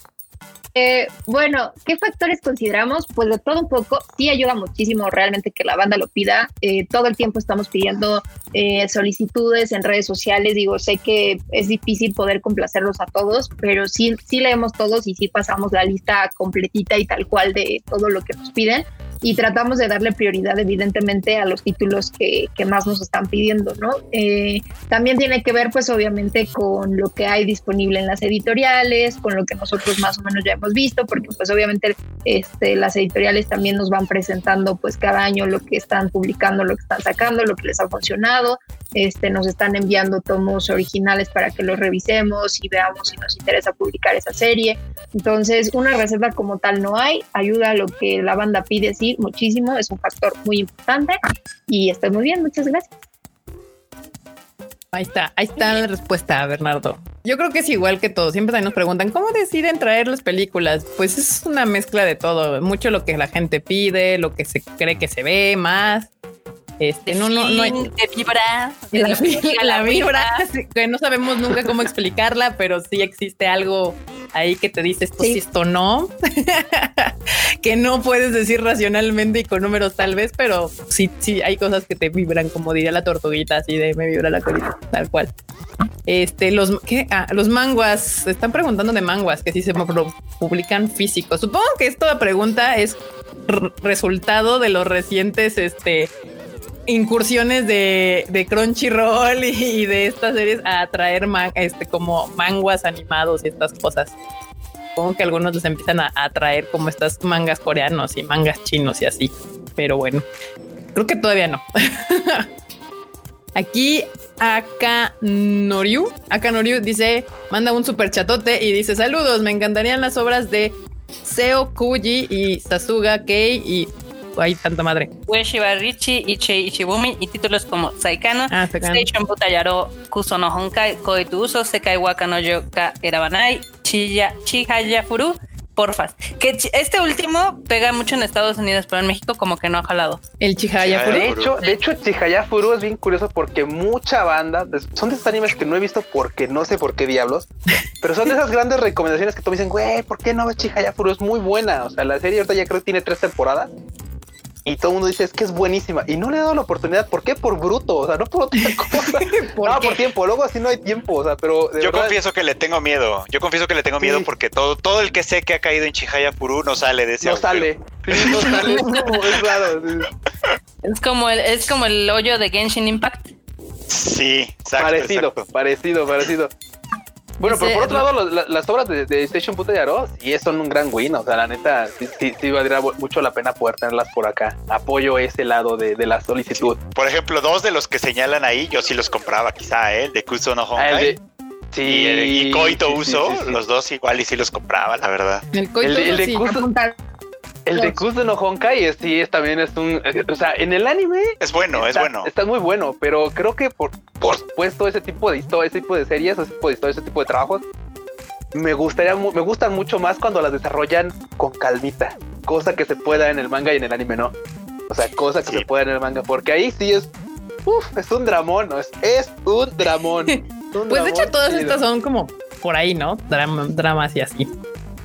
Eh, bueno, ¿qué factores consideramos? Pues de todo un poco, sí ayuda muchísimo realmente que la banda lo pida. Eh, todo el tiempo estamos pidiendo eh, solicitudes en redes sociales. Digo, sé que es difícil poder complacerlos a todos, pero sí, sí leemos todos y sí pasamos la lista completita y tal cual de todo lo que nos piden y tratamos de darle prioridad evidentemente a los títulos que, que más nos están pidiendo, ¿no? Eh, también tiene que ver pues obviamente con lo que hay disponible en las editoriales, con lo que nosotros más o menos ya hemos visto, porque pues obviamente este, las editoriales también nos van presentando pues cada año lo que están publicando, lo que están sacando, lo que les ha funcionado, este, nos están enviando tomos originales para que los revisemos y veamos si nos interesa publicar esa serie. Entonces, una receta como tal no hay, ayuda a lo que la banda pide, sí, muchísimo, es un factor muy importante y estoy muy bien, muchas gracias. Ahí está, ahí está la respuesta, Bernardo. Yo creo que es igual que todo. Siempre nos preguntan cómo deciden traer las películas. Pues es una mezcla de todo, mucho lo que la gente pide, lo que se cree que se ve más. Este, no, no, no. De vibra. La, vibra, que no sabemos nunca cómo explicarla, pero sí existe algo ahí que te dice esto sí, esto no, que no puedes decir racionalmente y con números tal vez, pero sí, sí hay cosas que te vibran, como diría la tortuguita, así de me vibra la colita, tal cual. Este, los, ¿qué? Ah, los manguas, están preguntando de manguas, que si se publican físicos. Supongo que esta pregunta es resultado de los recientes, este, incursiones de, de Crunchyroll y, de estas series a traer este, como manguas animados y estas cosas. Supongo que algunos les empiezan a, traer como estas mangas coreanos y mangas chinos y así. Pero bueno, creo que todavía no. Aquí Akanoriu, Akanoriu dice, manda un super chatote y dice, saludos, me encantarían las obras de Seo Kuji y Sasuga Kei y hay tanta madre. Ueshiba Richi, Ichi Ichibumi y títulos como Saikano, ah, Station Butayaro, Kuso no Honkai, Koitu Uso, Sekai Waka no Yoka Erabanai, Chiya, Chihaya Furu, porfas. Que este último pega mucho en Estados Unidos, pero en México como que no ha jalado. El Chihaya Furu. De hecho, de hecho, Chihaya Furu es bien curioso porque mucha banda, son de estos animes que no he visto porque no sé por qué diablos, pero son de esas grandes recomendaciones que tú me dicen, güey, ¿por qué no ves Chihaya Furu? Es muy buena. O sea, la serie ahorita ya creo que tiene tres temporadas y todo el mundo dice es que es buenísima y no le he dado la oportunidad. ¿Por qué? Por bruto, o sea, no por otra cosa. ¿Por no, por tiempo. Luego así no hay tiempo, o sea, pero yo confieso que le tengo miedo. Yo confieso que le tengo miedo porque todo, todo el que sé que ha caído en Chihaya Furu no sale de ese. No sale. no sale. es como es raro. Es como el es como el hoyo de Genshin Impact. Sí, exacto, parecido, parecido, parecido. Bueno, pero por otro lado, las obras de, Station Puta de Aro sí son un gran win. O sea, la neta, sí, sí, valdría mucho la pena poder tenerlas por acá. Apoyo ese lado de, la solicitud. Por ejemplo, dos de los que señalan ahí, yo sí los compraba, quizá, ¿eh? el de Kuso no ah, Honkai. sí, y, Koito Uso, los dos igual y sí los compraba, la verdad. El Koito el, de Kuso, el de Kuzo no Honkai sí es, también es un, o sea, en el anime es bueno, es bueno. Está muy bueno, pero creo que por, por supuesto ese tipo de historia, ese tipo de series, ese tipo de historia, ese tipo de trabajos me gustaría me gustan mucho más cuando las desarrollan con calmita, cosa que se pueda en el manga y en el anime no. O sea, cosa que se pueda en el manga, porque ahí sí es uf, es un dramón, ¿no? Es, es un dramón. pues de hecho todas estas son como por ahí, ¿no? dramas y así.